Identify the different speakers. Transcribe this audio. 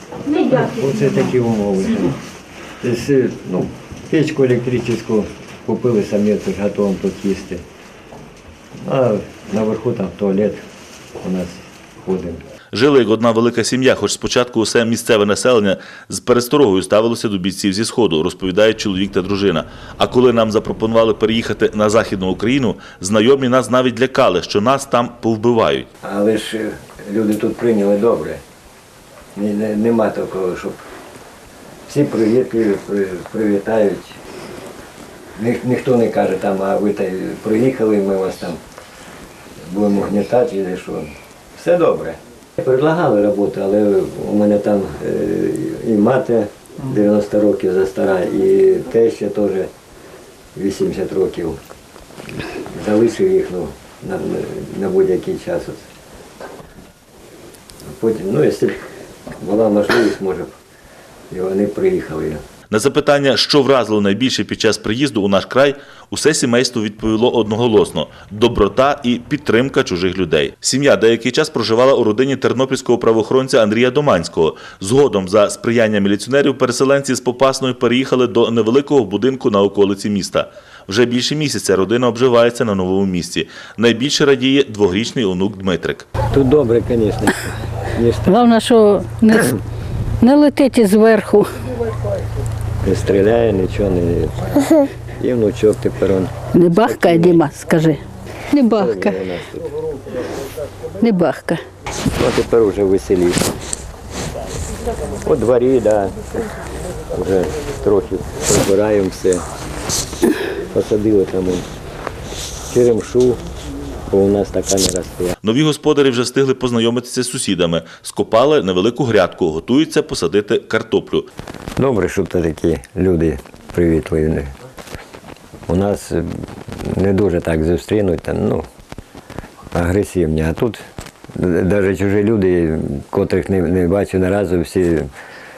Speaker 1: Оце такі умови. Тобто, ну, печку електричну купили самі, готовим тут їсти. А наверху там туалет у нас ходимо.
Speaker 2: Жили як одна велика сім'я, хоч спочатку усе місцеве населення з пересторогою ставилося до бійців зі сходу, розповідають чоловік та дружина. А коли нам запропонували переїхати на західну Україну, знайомі нас навіть лякали, що нас там повбивають.
Speaker 1: Але ж е, люди тут прийняли добре. Нема такого, щоб всі привітливі, привітають. Ні- Ніхто не каже там, а ви та приїхали, ми вас там будемо гнітати, що. Все добре. Предлагали роботу, але у мене там е, і мати 90 років застара, і теща теж 80 років. Залишив їх ну, на, на будь-який час. Потім, ну, якщо була можливість, може б і вони приїхали.
Speaker 2: На запитання, що вразило найбільше під час приїзду у наш край, усе сімейство відповіло одноголосно – доброта і підтримка чужих людей. Сім'я деякий час проживала у родині тернопільського правоохоронця Андрія Доманського. Згодом, за сприяння міліціонерів, переселенці з Попасної переїхали до невеликого будинку на околиці міста. Вже більше місяця родина обживається на новому місці. Найбільше радіє двогрічний онук Дмитрик.
Speaker 1: Тут добре, звісно.
Speaker 3: Головне, що не, не летить зверху.
Speaker 1: Не стріляє, нічого не. І внучок тепер он.
Speaker 3: Не бахкає, Діма, скажи. Не бахка, не бахка.
Speaker 1: Ну, тепер вже веселіше. У дворі, так. Да. Вже трохи прибираємо все. Посадили там черемшу, бо у нас така не росте.
Speaker 2: Нові господарі вже встигли познайомитися з сусідами, скопали невелику грядку, готуються посадити картоплю.
Speaker 1: Добре, щоб то такі люди привітливі. У нас е, не дуже так зустрінуть, ну, агресивні. А тут навіть чужі люди, котрих не, не бачу ні разу, всі